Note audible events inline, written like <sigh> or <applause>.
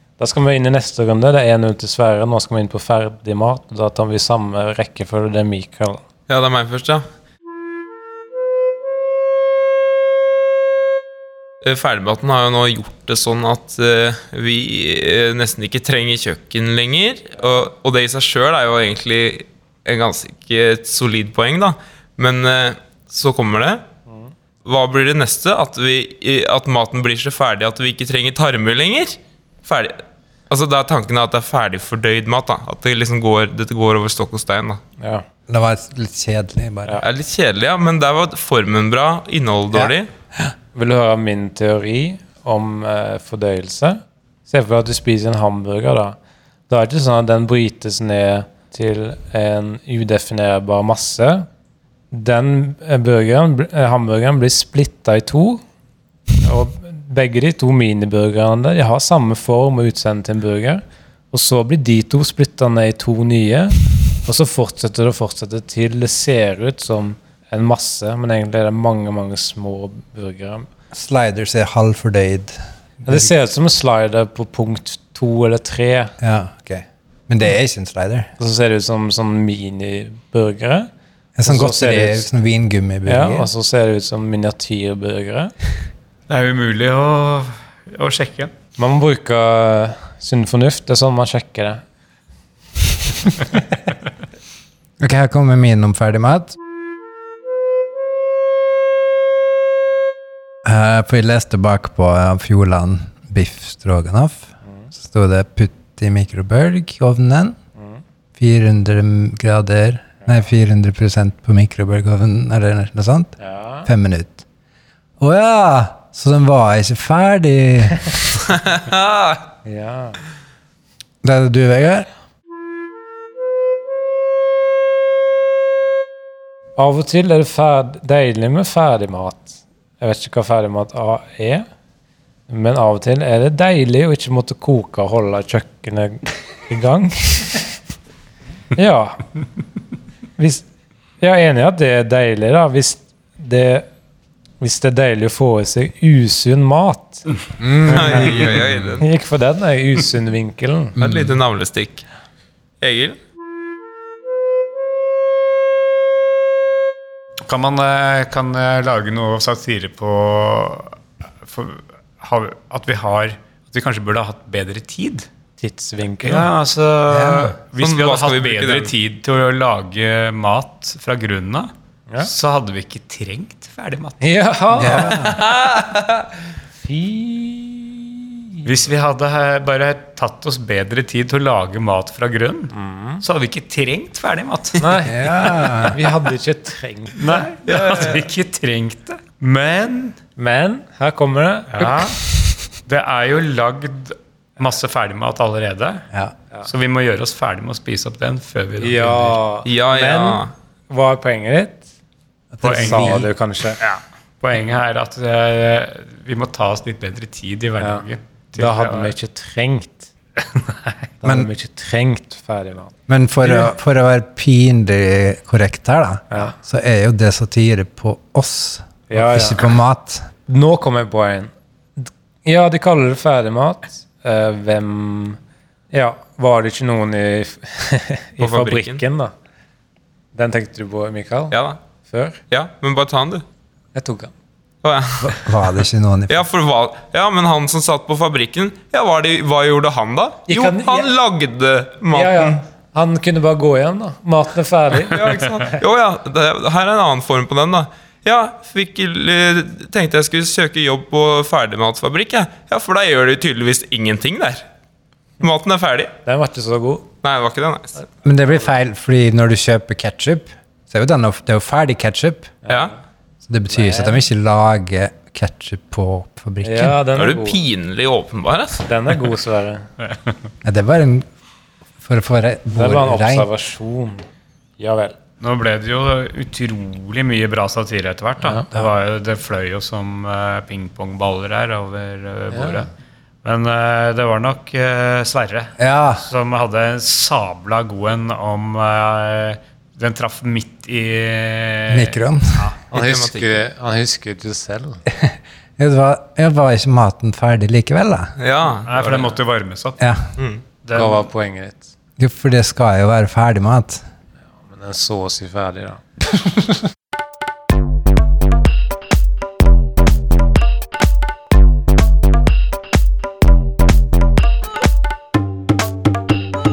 Da skal vi inn i neste runde. Det er 1-0 til Sverre. Nå skal vi inn på ferdig mat. Da tar vi samme rekkefølge. Det er Mikael. Ja, det er meg først, ja. Eh, Ferdigmaten har jo nå gjort det sånn at eh, vi eh, nesten ikke trenger kjøkken lenger. Og, og det i seg sjøl er jo egentlig en ganske et solid poeng, da. Men så kommer det. Hva blir det neste? At, vi, at maten blir så ferdig at vi ikke trenger tarmer lenger? Ferdig. Altså Da er tanken at det er ferdigfordøyd mat. da At det liksom går, dette går over stokk og stein. da Ja. Det var litt kjedelig, bare. Er litt kjedelig, ja, men der var formen bra, innholdet dårlig. Vil du høre min teori om eh, fordøyelse? Se for deg at du spiser en hamburger. Da Da er det ikke sånn at den brytes ned til en udefinerbar masse. Den eh, burgeren, eh, hamburgeren blir splitta i to. Og begge de to miniburgerne de har samme form og utseende til en burger. Og så blir de to splitta ned i to nye. Og så fortsetter det og fortsetter til det ser ut som en masse, men egentlig er det mange mange små burgere. Sliders er halvfordøyd. Ja, det ser ut som en slider på punkt to eller tre. Ja, ok. Men det er ikke en slider. Og så ser det ut som sånn miniburgere. En sånn godteri, sånn vingummiburger. Ja, og så ser det ut som miniatyrburgere. <laughs> Det er umulig å, å sjekke. Man må bruke eh, sunn fornuft. Det er sånn man sjekker det. <laughs> Ok, her kommer min om ferdig mat. For jeg leste bakpå av Fjordland biff stroganoff. Så sto det 'putt i mikrobølgeovnen'. 400 grader Nei, 400% på mikrobølgeovnen, eller noe sånt. Ja. Fem minutter. Å ja! Så den var ikke ferdig. <laughs> ja. Da er det du, Vegard. Av og til er det ferd deilig med ferdigmat. Jeg vet ikke hva ferdigmat A er, men av og til er det deilig å ikke måtte koke og holde kjøkkenet i gang. <laughs> ja. Hvis, jeg er enig i at det er deilig, da. Hvis det, hvis det er deilig å få i seg usunn mat. Oi, oi, oi, Jeg gikk for den. Usunn-vinkelen. et lite navlestikk. Egil? Kan man eh, kan lage noe satire på for, at vi har At vi kanskje burde ha hatt bedre tid? Tidsvinkel. Ja, altså Hvis Sånn, vi hadde hatt vi bedre den? tid til å lage mat fra grunnen av, Ja. så hadde vi ikke trengt ferdig mat. Ja. <laughs> Fy Hvis vi hadde eh, bare tatt oss bedre tid til å lage mat fra grunnen, så hadde vi ikke trengt ferdig mat. Nei, <laughs> Ja. vi hadde ikke trengt Nei, vi hadde ikke trengt det. Men Men her kommer det. ja, det er jo lagd masse ferdigmat allerede. ja. Så vi må gjøre oss ferdig med å spise opp den før vi lager Ja. Ja, ja. Men hva er poenget ditt? Poenget- Sa du kanskje. Ja. Poenget er at uh, vi må ta oss litt bedre tid i hverdagen. Til <laughs> Da hadde vi ikke trengt Da Men- hadde vi ikke trengt ferdigmat. Men for å, for å være pinlig korrekt her, da, Ja. så er jo det satire på oss, Ja, ja. ikke på mat. Nå kom jeg på en. Ja, de kaller det ferdigmat. Uh, hvem Ja, var det ikke noen i, <laughs> i fabrikken? fabrikken, da? Den tenkte du på, Mikael? Ja da. Før? Ja, men bare ta den, du. Jeg tok den. Ja. Var det ikke noen i Ja, for hva Ja, men han som satt på fabrikken, ja, det, hva gjorde han da? Jo, kan- han jeg- lagde maten. Ja, ja. Han kunne bare gå igjen, da. Maten er ferdig. <laughs> Ja, ikke sant? Jo, ja, det, her er en annen form på den, da. Ja, fikk, tenkte jeg skulle søke jobb på ferdigmatfabrikk, jeg. Ja, for da gjør de tydeligvis ingenting der. Maten er ferdig. Den var ikke så god. Nei, det var ikke det, nei. Men det blir feil, fordi når du kjøper ketsjup, så er jo den, det er jo ferdig ketsjup. Ja, det betyr ikke at de ikke lager ketsjup på fabrikken. Ja, den er er du god. pinlig åpenbar, altså. Den er god, Sverre. <laughs> Ja, det var en For å få re- Det var en observasjon. Ja vel. Nå ble det jo utrolig mye bra satire etter hvert. da. Det, var jo, det fløy jo som uh, pingpongballer her over uh, bordet. Men uh, det var nok Sverre Ja. som hadde en sabla god en om Den traff midt i Mikroen. Han husker, han husker det selv. Det var, jeg var ikke maten ferdig likevel, da? Ja. Nei, for den måtte jo varmes opp. Ja. Den, Hva var poenget ditt? Jo, for det skal jo være ferdig mat. Ja, Men den så å si ferdig, da. <laughs>